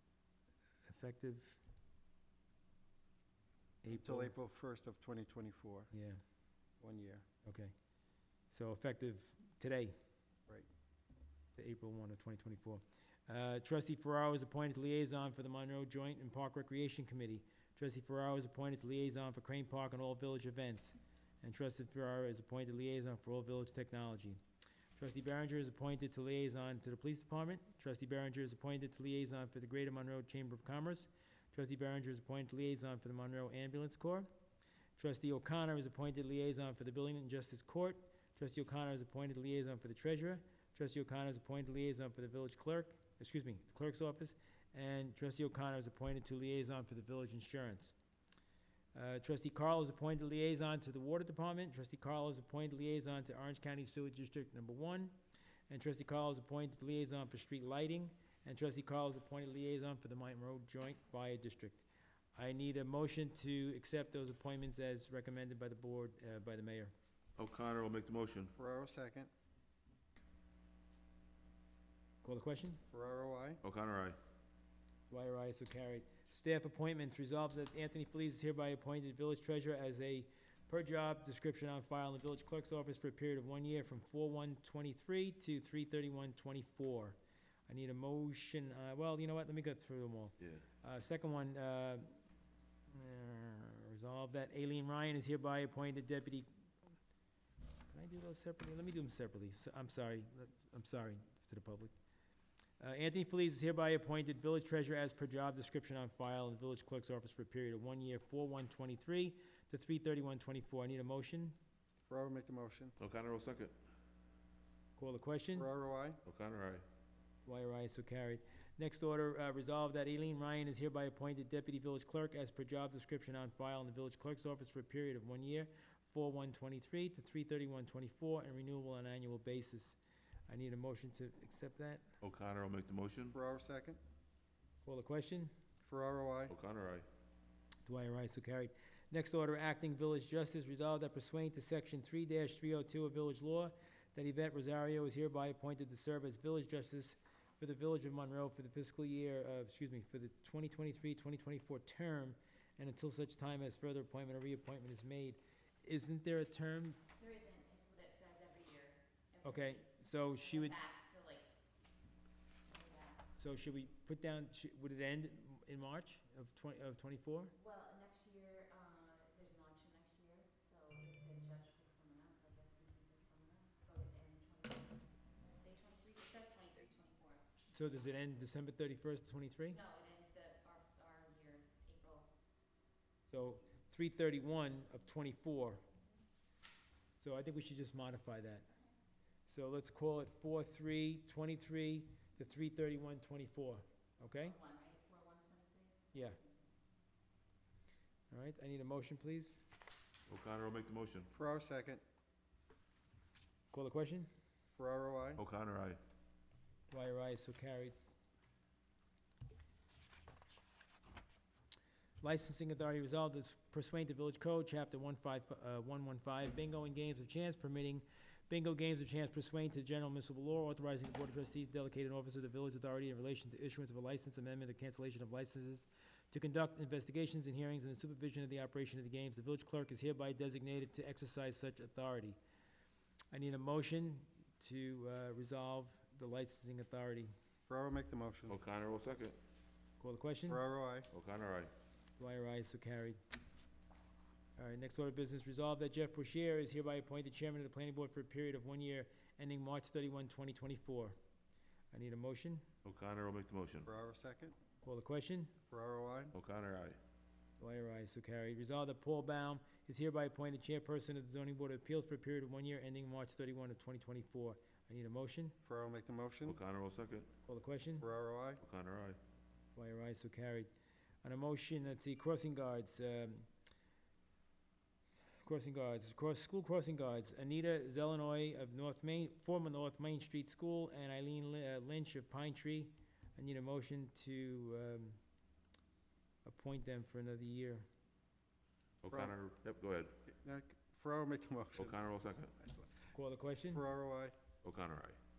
effective April, Till April 1st of 2024, yeah, one year. okay. So effective today. Right. To April one of twenty twenty-four. Uh, trustee Ferraro is appointed liaison for the Monroe Joint and Park Recreation Committee. Trustee Ferraro is appointed liaison for Crane Park and all village events. And trustee Ferraro is appointed liaison for all village technology. Trustee Barringer is appointed to liaison to the police department. Trustee Barringer is appointed to liaison for the Greater Monroe Chamber of Commerce. Trustee Barringer is appointed liaison for the Monroe Ambulance Corps. Trustee O'Connor is appointed liaison for the Building and Justice Court. Trustee O'Connor is appointed liaison for the treasurer. Trustee O'Connor is appointed liaison for the village clerk, excuse me, the clerk's office. And trustee O'Connor is appointed to liaison for the village insurance. Uh, Trustee Carl is appointed liaison to the water department. Trustee Carl is appointed liaison to Orange County Sewer District Number One. And trustee Carl is appointed liaison for street lighting. And trustee Carl is appointed liaison for the Monroe Joint Fire District. I need a motion to accept those appointments as recommended by the board, uh, by the mayor. O'Connor will make the motion. Ferraro, second. Call the question? Ferraro, I. O'Connor, aye. Dwyer, aye, so carried. Staff appointments, resolved that Anthony Feliz is hereby appointed village treasurer as a per-job description on file in the village clerk's office for a period of one year from four one twenty-three to three thirty-one twenty-four. I need a motion, uh, well, you know what, let me go through them all. Yeah. Uh, second one, uh, uh, resolve that Aileen Ryan is hereby appointed deputy. Can I do those separately? Let me do them separately. S- I'm sorry, Let- I'm sorry to the public. Uh, Anthony Feliz is hereby appointed village treasurer as per job description on file in the village clerk's office for a period of one year, four one twenty-three to three thirty-one twenty-four. I need a motion. Ferraro, make the motion. O'Connor will second. Call the question. Ferraro, I. O'Connor, aye. Dwyer, aye, so carried. Next order, uh, resolved that Aileen Ryan is hereby appointed deputy village clerk as per job description on file in the village clerk's office for a period of one year, four one twenty-three to three thirty-one twenty-four, and renewable on annual basis. I need a motion to accept that. O'Connor will make the motion. Ferraro, second. Call the question. Ferraro, I. O'Connor, aye. Dwyer, aye, so carried. Next order, acting village justice, resolved that pursuant to section three three oh two of village law, that Yvette Rosario is hereby appointed to serve as village justice for the village of Monroe for the fiscal year, uh, excuse me, for the 2023-2024 term, and until such time as further appointment or reappointment is made. Isn't there a term? There isn't, it's what it says every year. and Okay, so she we're would, Back to like, yeah. so should we put down, sh- would it end in March of twenty, of twenty-four? well, next year, uh, there's an election next year, so if the judge picks someone else, I guess he can pick someone else, but it ends twenty, does it say twenty-three, it says twenty-three, twenty-four. So does it end December thirty-first, twenty-three? No, it ends the, our, our year, April. So three thirty-one of twenty-four. So I think we should just modify that. So let's call it four-three, twenty-three to three thirty-one, twenty-four, okay? One, right, four, one, twenty-three? Yeah. All right, I need a motion, please. O'Connor will make the motion. Ferraro, second. Call the question? Ferraro, I. O'Connor, aye. Dwyer, aye, so carried. Licensing authority resolved that pursuant to Village Code, Chapter 115, uh, 115, bingo and games of chance permitting bingo games of chance pursuant to general municipal law authorizing the Board of Trustees delegated office of the village authority in relation to issuance of a license amendment or cancellation of licenses to conduct investigations and hearings and the supervision of the operation of the games. The village clerk is hereby designated to exercise such authority. I need a motion to uh, resolve the licensing authority. Ferraro, make the motion. O'Connor will second. Call the question? Ferraro, I. O'Connor, aye. Dwyer, aye, so carried. All right, next order of business, resolved that Jeff Bouchier is hereby appointed chairman of the planning board for a period of one year ending March 31, 2024. I need a motion. O'Connor will make the motion. Ferraro, second. Call the question? Ferraro, I. O'Connor, aye. Dwyer, aye, so carried. Resolved that Paul Baum is hereby appointed chairperson of the zoning board of appeals for a period of one year ending March 31 of 2024. I need a motion. Ferraro, make the motion. O'Connor will second. Call the question? Ferraro, I. O'Connor, aye. Dwyer, aye, so carried. On a motion, let's see, crossing guards, um, crossing guards, cross, school crossing guards, Anita Zelenoy of North Main, former North Main Street School, and Eileen Li- uh, Lynch of Pine Tree. I need a motion to, um, appoint them for another year. O'Connor, yep, go ahead. Now, Ferraro, make the motion. O'Connor will second. Call the question? Ferraro, I. O'Connor, aye.